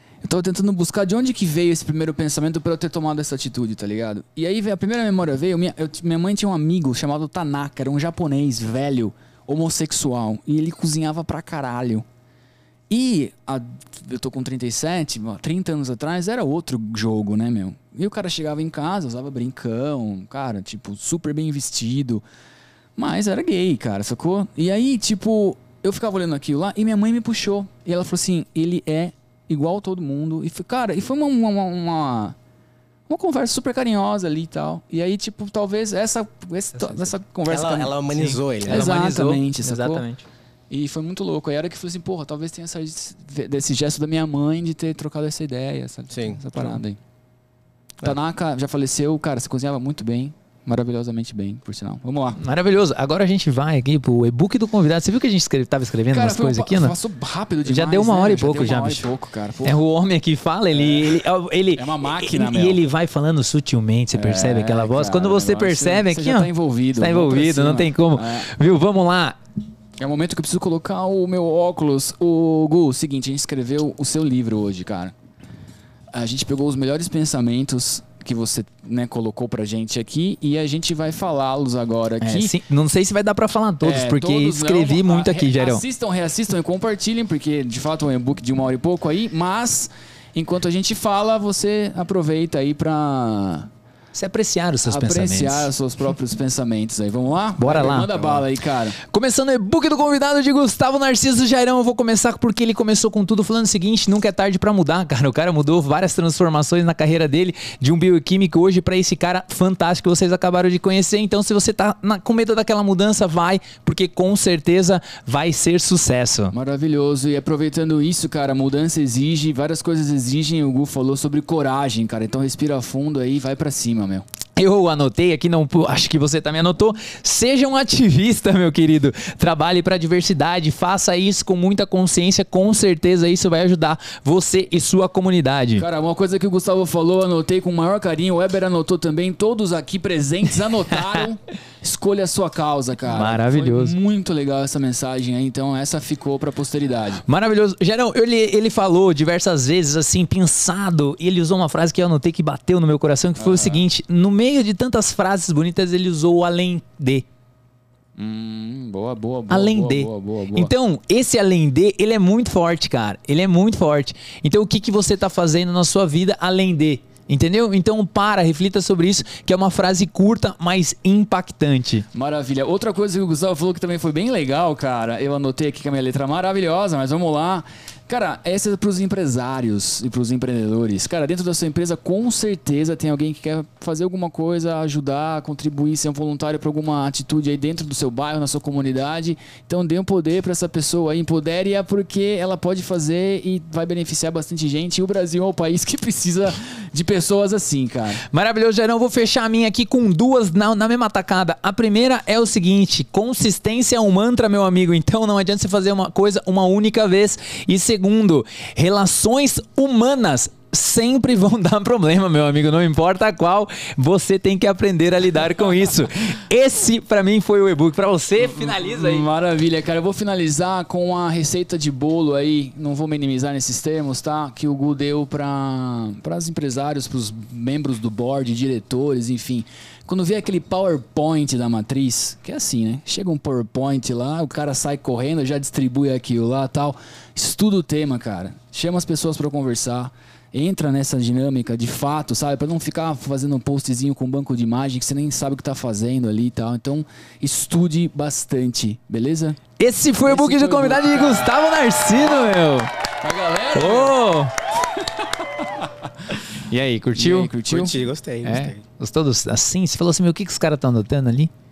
Tava tentando buscar de onde que veio esse primeiro pensamento pra eu ter tomado essa atitude, tá ligado? E aí a primeira memória veio, minha, eu- minha mãe tinha um amigo chamado Tanaka, era um japonês velho, homossexual, e ele cozinhava pra caralho. E a- eu tô com 37, ó, 30 anos atrás era outro jogo, né, meu? E o cara chegava em casa, usava brincão, cara, tipo, super bem vestido. Mas era gay, cara, sacou? E aí, tipo, eu ficava olhando aquilo lá e minha mãe me puxou. E ela falou assim: ele é igual todo mundo. E foi, cara, e foi uma, uma, uma, uma conversa super carinhosa ali e tal. E aí, tipo, talvez essa, essa, essa conversa. Ela, ela humanizou ele, né? Ela Exatamente, humanizou. sacou? Exatamente. E foi muito louco. Aí era que eu falei assim, porra, talvez tenha saído desse gesto da minha mãe de ter trocado essa ideia, essa, Sim. essa parada aí. Tanaka já faleceu, cara, você cozinhava muito bem, maravilhosamente bem, por sinal. Vamos lá. Maravilhoso. Agora a gente vai aqui pro e-book do convidado. Você viu que a gente escreve, tava escrevendo umas foi um coisas pa- aqui, né? Passou rápido demais, Já deu uma né? hora e pouco já, hora bicho. E pouco, cara. É o homem aqui fala, ele, ele, ele É uma máquina, e, meu. e ele vai falando sutilmente, você percebe É, aquela voz. cara, Quando você que percebe você aqui, já ó, tá envolvido. tá envolvido, não tem como. É. Viu? Vamos lá. É o momento que eu preciso colocar o meu óculos. O Gu, seguinte, a gente escreveu o seu livro hoje, cara. A gente pegou os melhores pensamentos que você né, colocou pra gente aqui e a gente vai falá-los agora É, aqui. sim, não sei se vai dar pra falar todos, É, porque todos escrevi não. muito aqui, Jairão. Assistam, reassistam e compartilhem, porque de fato é um e-book de uma hora e pouco aí, mas enquanto a gente fala, você aproveita aí pra Se apreciar os seus apreciar pensamentos. os seus próprios pensamentos aí. Vamos lá? Bora lá. Manda bala aí, cara. Começando o e-book do convidado de Gustavo Narciso Jairão, eu vou começar porque ele começou com tudo falando o seguinte, nunca é tarde pra mudar, cara. O cara mudou várias transformações na carreira dele, de um bioquímico hoje pra esse cara fantástico que vocês acabaram de conhecer. Então, se você tá na- com medo daquela mudança, vai, porque com certeza vai ser sucesso. Maravilhoso. E aproveitando isso, cara, mudança exige, várias coisas exigem. O Gu falou sobre coragem, cara. Então respira fundo aí e vai pra cima, meu. Eu anotei aqui, não, acho que você também anotou. Seja um ativista, meu querido. Trabalhe para a diversidade, faça isso com muita consciência, com certeza isso vai ajudar você e sua comunidade. Cara, uma coisa que o Gustavo falou, anotei com o maior carinho, o Weber anotou também, todos aqui presentes anotaram. Escolha a sua causa, cara. Maravilhoso. Foi muito legal essa mensagem aí, então essa ficou para a posteridade. Maravilhoso. Gerão, ele, ele falou diversas vezes, assim, pensado, e ele usou uma frase que eu anotei que bateu no meu coração, que foi uhum. o seguinte: no meio de tantas frases bonitas, ele usou o além de. Hum, boa, boa, boa. Além boa, de. Boa, boa, boa. Então, esse além de, ele é muito forte, cara. Ele é muito forte. Então, o que, que você tá fazendo na sua vida além de? Entendeu? Então para, reflita sobre isso, que é uma frase curta, mas impactante. Maravilha. Outra coisa que o Gustavo falou que também foi bem legal, cara. Eu anotei aqui que a minha letra maravilhosa, mas vamos lá. Cara, essa é para os empresários e para os empreendedores. Cara, dentro da sua empresa, com certeza tem alguém que quer fazer alguma coisa, ajudar, contribuir, ser um voluntário para alguma atitude aí dentro do seu bairro, na sua comunidade. Então, dê um poder para essa pessoa aí, empodere-a porque ela pode fazer e vai beneficiar bastante gente. E o Brasil é o país que precisa de pessoas assim, cara. Maravilhoso, Gerão. Vou fechar a minha aqui com duas na, na mesma tacada. A primeira é o seguinte: consistência é um mantra, meu amigo. Então, não adianta você fazer uma coisa uma única vez e se segundo, relações humanas sempre vão dar problema, meu amigo, não importa qual, você tem que aprender a lidar com isso. Esse para mim foi o e-book. Para você, finaliza aí. Maravilha, cara. Eu vou finalizar com a receita de bolo aí, não vou minimizar nesses termos, tá? Que o Gu deu para os empresários, para os membros do board, diretores, enfim. Quando vê aquele PowerPoint da matriz, que é assim, né? Chega um PowerPoint lá, o cara sai correndo, já distribui aquilo lá tal. Estuda o tema, cara. Chama as pessoas para conversar. Entra nessa dinâmica de fato, sabe? Para não ficar fazendo um postzinho com um banco de imagem que você nem sabe o que tá fazendo ali e tal. Então, estude bastante, beleza? Esse foi Esse o book de convidado de Gustavo Narcino, meu. A galera. Oh! E aí, curtiu? E aí, curtiu? Curti, gostei, é? gostei. Gostou dos, assim? Você falou assim, meu, o que, que os caras estão anotando ali?